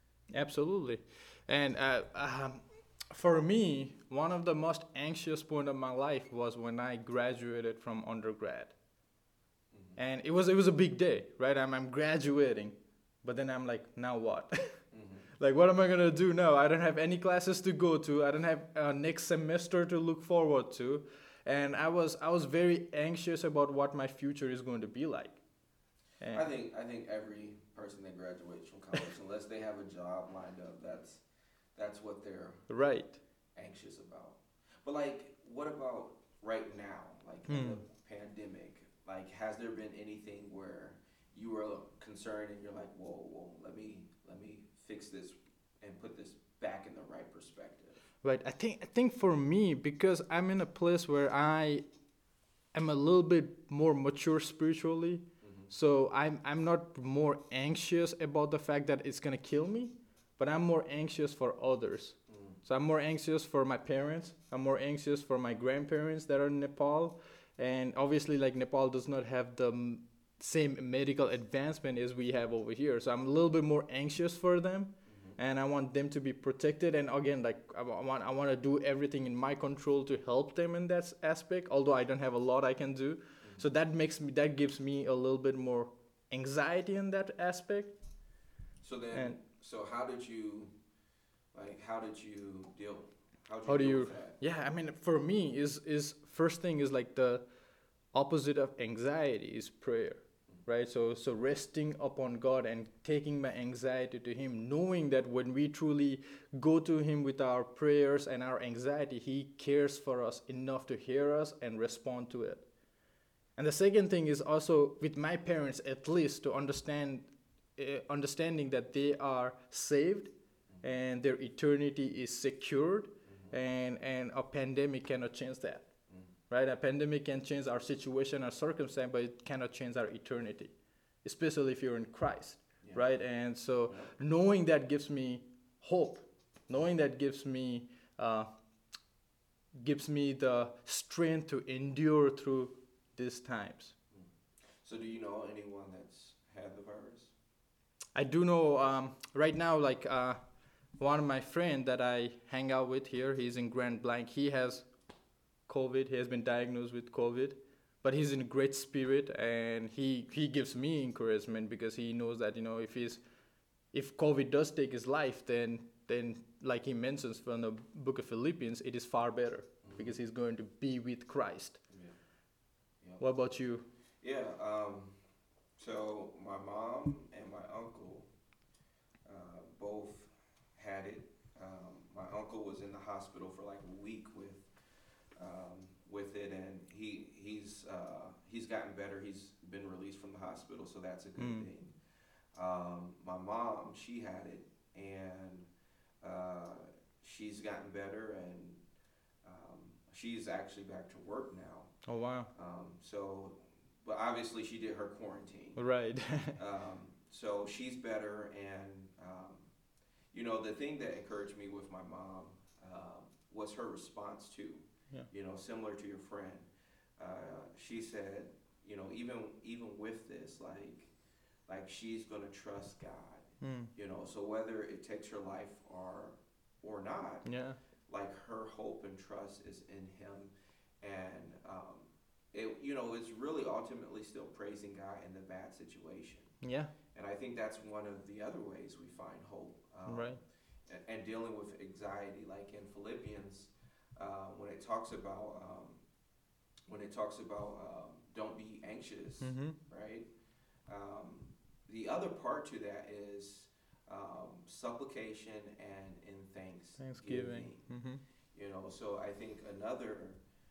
Absolutely. And uh, um, for me, one of the most anxious point of my life was when I graduated from undergrad. And it was it was a big day right? I'm, I'm graduating but then i'm like now what? Mhm, like what am i going to do now? I don't have any classes to go to. I don't have uh, next semester to look forward to. And i was i was very anxious about what my future is going to be like. And I think I think every person that graduates from college, unless they have a job lined up, that's that's what they're right. anxious about. But like, what about right now, like in Hmm. the pandemic? Like, has there been anything where you were concerned and you're like, whoa, whoa, let me let me fix this and put this back in the right perspective? right i think i think for me because i'm in a place where i am a little bit more mature spiritually Mm-hmm. So I'm I'm not more anxious about the fact that it's gonna kill me, but I'm more anxious for others. Mm. So I'm more anxious for my parents. I'm more anxious for my grandparents that are in Nepal, and obviously like Nepal does not have the m- same medical advancement as we have over here. So I'm a little bit more anxious for them, Mm-hmm. and I want them to be protected. And again, like I wa- want I want to do everything in my control to help them in that aspect. Although I don't have a lot I can do. So that makes me that gives me a little bit more anxiety in that aspect. So then, And- so how did you, like, how did you deal? How did you How do you-? Yeah, I mean for me is is first thing is like the opposite of anxiety is prayer. Right? So so resting upon God and taking my anxiety to him, knowing that when we truly go to him with our prayers and our anxiety, he cares for us enough to hear us and respond to it. And the second thing is also with my parents at least to understand uh, understanding that they are saved and their eternity is secured and and a pandemic cannot change that right? A pandemic can change our situation, our circumstance, but it cannot change our eternity, especially if you're in Christ, Yeah. right? And so Yeah. knowing that gives me hope. Knowing that gives me uh, gives me the strength to endure through these times. So, do you know anyone that's had the virus? I do know um, right now, like uh, one of my friend that I hang out with here, he's in Grand Blanc. He has COVID. He has been diagnosed with COVID, but he's in great spirit, and he he gives me encouragement because he knows that you know if he's if COVID does take his life, then then like he mentions from the book of Philippians, it is far better Mhm. because he's going to be with Christ. Yeah. Yeah. What about you? Yeah. Um, so my mom and my uncle uh, both had it. Um, my uncle was in the hospital for like a week with um, with it, and he he's uh, he's gotten better. He's been released from the hospital, so that's a good Mm. thing. Um, my mom, she had it, and uh, she's gotten better, and um, she's actually back to work now. Oh wow! Um, so, but obviously she did her quarantine. Right. Um, so she's better, and you know the thing that encouraged me with my mom um, was her response to, Yeah. you know, similar to your friend. Uh, she said, you know, even even with this, like, like she's gonna trust God, Hmm. you know. So whether it takes her life or or not, Yeah. like her hope and trust is in him and um, it you know it's really ultimately still praising god in the bad situation Yeah. And i think that's one of the other ways we find hope um, Right. and, and dealing with anxiety like in philippians uh, when it talks about um, when it talks about um, don't be anxious Mm-hmm. right um, the other part to that is um, supplication and in thanks Thanksgiving. Mm-hmm. you know so i think another